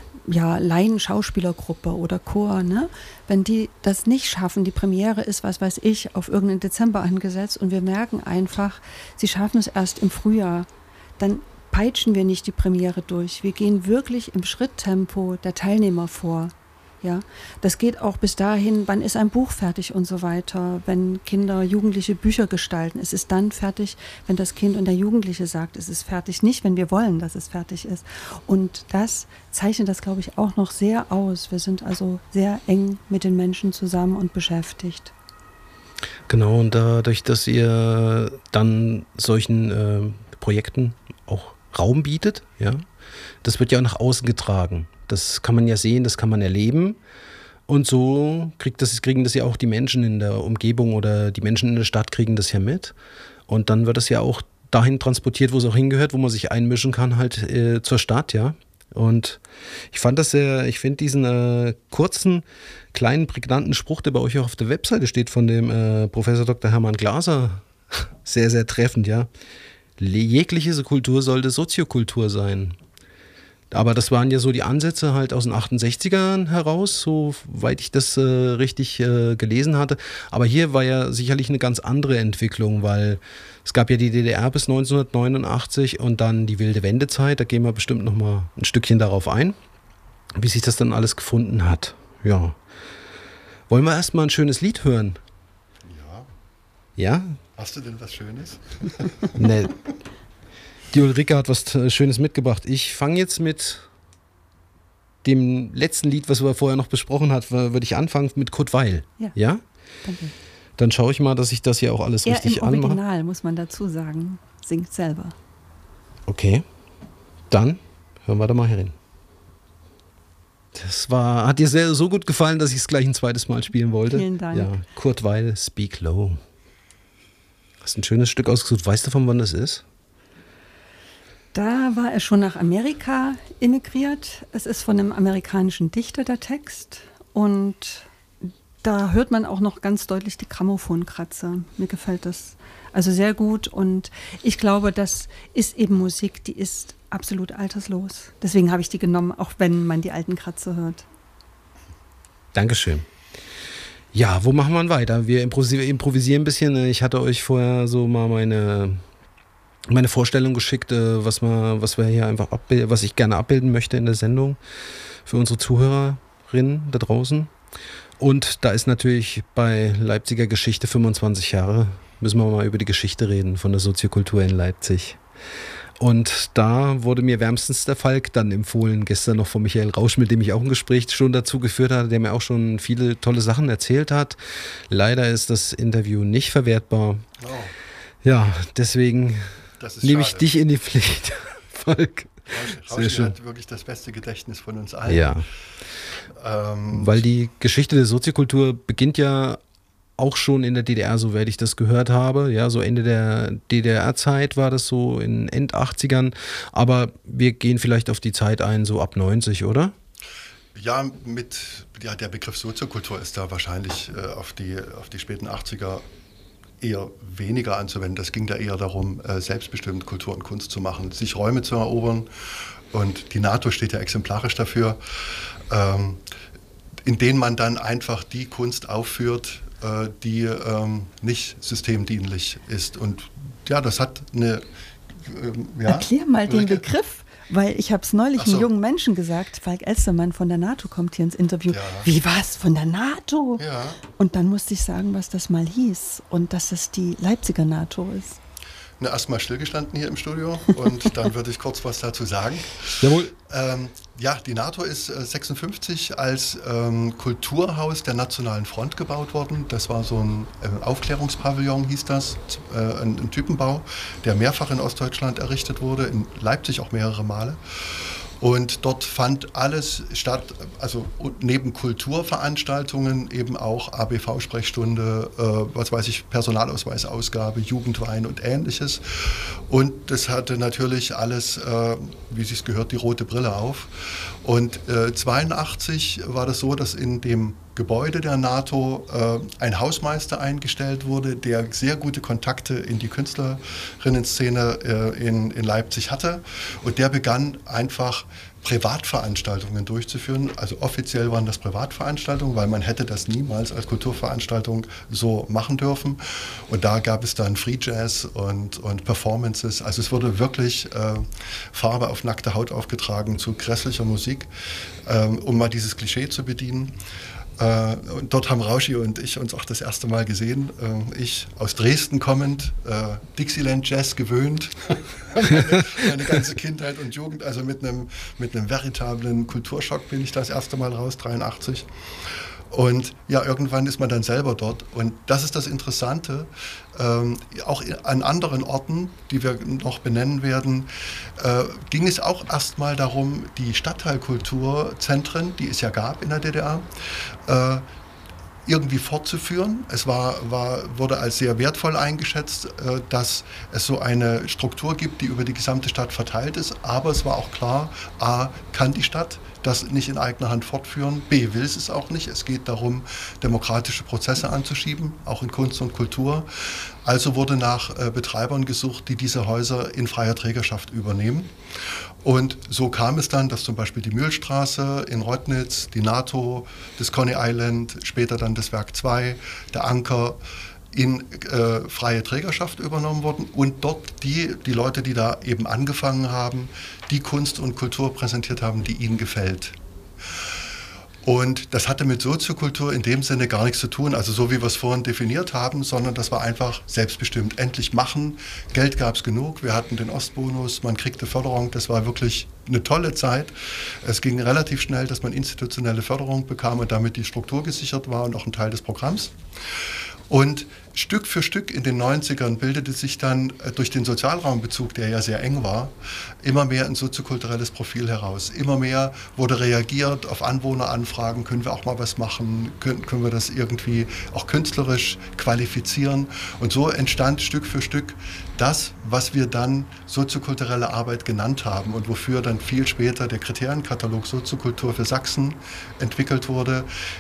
ja, Laien-Schauspielergruppe oder Chor, ne? wenn die das nicht schaffen, die Premiere ist, was weiß ich, auf irgendeinen Dezember angesetzt und wir merken einfach, sie schaffen es erst im Frühjahr, dann peitschen wir nicht die Premiere durch. Wir gehen wirklich im Schritttempo der Teilnehmer vor. Ja, das geht auch bis dahin, wann ist ein Buch fertig und so weiter. Wenn Kinder, Jugendliche Bücher gestalten, es ist dann fertig, wenn das Kind und der Jugendliche sagt, es ist fertig, nicht wenn wir wollen, dass es fertig ist. Und das zeichnet das, glaube ich, auch noch sehr aus. Wir sind also sehr eng mit den Menschen zusammen und beschäftigt. Genau, und dadurch, dass ihr dann solchen äh, Projekten auch Raum bietet, ja, das wird ja auch nach außen getragen. Das kann man ja sehen, das kann man erleben. Und so kriegt das, kriegen das ja auch die Menschen in der Umgebung oder die Menschen in der Stadt kriegen das ja mit. Und dann wird das ja auch dahin transportiert, wo es auch hingehört, wo man sich einmischen kann, halt äh, zur Stadt, ja. Und ich fand das sehr, ich finde diesen äh, kurzen, kleinen, prägnanten Spruch, der bei euch auch auf der Webseite steht, von dem äh, Professor Dr. Hermann Glaser, sehr, sehr treffend, ja. Jegliche Kultur sollte Soziokultur sein. Aber das waren ja so die Ansätze halt aus den 68ern heraus, soweit ich das äh, richtig äh, gelesen hatte. Aber hier war ja sicherlich eine ganz andere Entwicklung, weil es gab ja die DDR bis 1989 und dann die wilde Wendezeit. Da gehen wir bestimmt noch mal ein Stückchen darauf ein, wie sich das dann alles gefunden hat. Ja. Wollen wir erstmal ein schönes Lied hören? Ja. Ja? Hast du denn was Schönes? ne, die Ulrike hat was äh, Schönes mitgebracht. Ich fange jetzt mit dem letzten Lied, was wir vorher noch besprochen haben, würde ich anfangen mit Kurt Weil. Ja. ja? Danke. Dann schaue ich mal, dass ich das hier auch alles er richtig im anmache. Original, muss man dazu sagen. Singt selber. Okay. Dann hören wir da mal herin. Das war, hat dir sehr, so gut gefallen, dass ich es gleich ein zweites Mal spielen wollte. Vielen Dank. Ja, Kurt Weil, Speak Low. Hast ein schönes Stück ausgesucht. Weißt du, von wann das ist? Da war er schon nach Amerika emigriert. Es ist von einem amerikanischen Dichter der Text. Und da hört man auch noch ganz deutlich die Grammophonkratzer. Mir gefällt das also sehr gut. Und ich glaube, das ist eben Musik, die ist absolut alterslos. Deswegen habe ich die genommen, auch wenn man die alten Kratzer hört. Dankeschön. Ja, wo machen wir weiter? Wir improvisi- improvisieren ein bisschen. Ich hatte euch vorher so mal meine, meine Vorstellung geschickt, äh, was, wir, was wir hier einfach abbil- was ich gerne abbilden möchte in der Sendung für unsere Zuhörerinnen da draußen. Und da ist natürlich bei Leipziger Geschichte 25 Jahre, müssen wir mal über die Geschichte reden von der Soziokultur in Leipzig. Und da wurde mir wärmstens der Falk dann empfohlen, gestern noch von Michael Rausch, mit dem ich auch ein Gespräch schon dazu geführt hatte, der mir auch schon viele tolle Sachen erzählt hat. Leider ist das Interview nicht verwertbar. Oh, Ja, deswegen nehme ich dich in die Pflicht, Falk. Rausch- Sehr Rauschi schön. hat wirklich das beste Gedächtnis von uns allen. Ja, Ähm, weil die Geschichte der Soziokultur beginnt ja auch schon in der DDR, soweit ich das gehört habe. Ja, so Ende der DDR-Zeit war das so in End 80ern. Aber wir gehen vielleicht auf die Zeit ein, so ab 90, oder? Ja, mit ja, der Begriff Soziokultur ist da wahrscheinlich äh, auf, die, auf die späten 80er eher weniger anzuwenden. Das ging da eher darum, äh, selbstbestimmt Kultur und Kunst zu machen, sich Räume zu erobern. Und die NATO steht ja exemplarisch dafür, ähm, in denen man dann einfach die Kunst aufführt, äh, die ähm, nicht systemdienlich ist. Und ja, das hat eine. ähm, ja, Erklär mal den? Begriff, weil ich habe es neulich so. einem jungen Menschen gesagt. Falk Elstermann von der NATO kommt hier ins Interview. Ja. Wie was von der NATO? Ja. Und dann musste ich sagen, was das mal hieß und dass es die Leipziger NATO ist. Na, erstmal stillgestanden hier im Studio und dann würde ich kurz was dazu sagen. Jawohl. Ähm, ja, die NATO ist äh, 56 als ähm, Kulturhaus der Nationalen Front gebaut worden. Das war so ein äh, Aufklärungspavillon, hieß das, äh, ein, ein Typenbau, der mehrfach in Ostdeutschland errichtet wurde, in Leipzig auch mehrere Male. Und dort fand alles statt, also neben Kulturveranstaltungen eben auch ABV-Sprechstunde, äh, was weiß ich, Personalausweisausgabe, Jugendwein und ähnliches. Und das hatte natürlich alles, äh, wie sich gehört, die rote Brille auf. Und äh, 82 war das so, dass in dem Gebäude der NATO äh, ein Hausmeister eingestellt wurde, der sehr gute Kontakte in die Künstlerinnen-Szene äh, in, in Leipzig hatte. Und der begann einfach Privatveranstaltungen durchzuführen. Also offiziell waren das Privatveranstaltungen, weil man hätte das niemals als Kulturveranstaltung so machen dürfen. Und da gab es dann Free Jazz und, und Performances. Also es wurde wirklich äh, Farbe auf nackte Haut aufgetragen zu grässlicher Musik, ähm, um mal dieses Klischee zu bedienen. Äh, und dort haben Rauschi und ich uns auch das erste Mal gesehen. Äh, ich aus Dresden kommend, äh, Dixieland Jazz gewöhnt, meine, meine ganze Kindheit und Jugend, also mit einem, mit einem veritablen Kulturschock bin ich das erste Mal raus, 83. Und ja, irgendwann ist man dann selber dort. Und das ist das Interessante. Ähm, auch an anderen Orten, die wir noch benennen werden, äh, ging es auch erstmal darum, die Stadtteilkulturzentren, die es ja gab in der DDR, äh, irgendwie fortzuführen. Es war, war, wurde als sehr wertvoll eingeschätzt, äh, dass es so eine Struktur gibt, die über die gesamte Stadt verteilt ist. Aber es war auch klar, a, kann die Stadt das nicht in eigener Hand fortführen, b, will es auch nicht. Es geht darum, demokratische Prozesse anzuschieben, auch in Kunst und Kultur. Also wurde nach äh, Betreibern gesucht, die diese Häuser in freier Trägerschaft übernehmen. Und so kam es dann, dass zum Beispiel die Mühlstraße in Reutnitz, die NATO, das Coney Island, später dann das Werk 2, der Anker in äh, freie Trägerschaft übernommen wurden und dort die, die Leute, die da eben angefangen haben, die Kunst und Kultur präsentiert haben, die ihnen gefällt. Und das hatte mit Soziokultur in dem Sinne gar nichts zu tun, also so wie wir es vorhin definiert haben, sondern das war einfach selbstbestimmt. Endlich machen, Geld gab es genug, wir hatten den Ostbonus, man kriegte Förderung, das war wirklich eine tolle Zeit. Es ging relativ schnell, dass man institutionelle Förderung bekam und damit die Struktur gesichert war und auch ein Teil des Programms. Und Stück für Stück in den 90ern bildete sich dann äh, durch den Sozialraumbezug, der ja sehr eng war, immer mehr ein soziokulturelles Profil heraus. Immer mehr wurde reagiert auf Anwohneranfragen, können wir auch mal was machen, können, können wir das irgendwie auch künstlerisch qualifizieren. Und so entstand Stück für Stück das, was wir dann soziokulturelle Arbeit genannt haben und wofür dann viel später der Kriterienkatalog Soziokultur für Sachsen entwickelt wurde.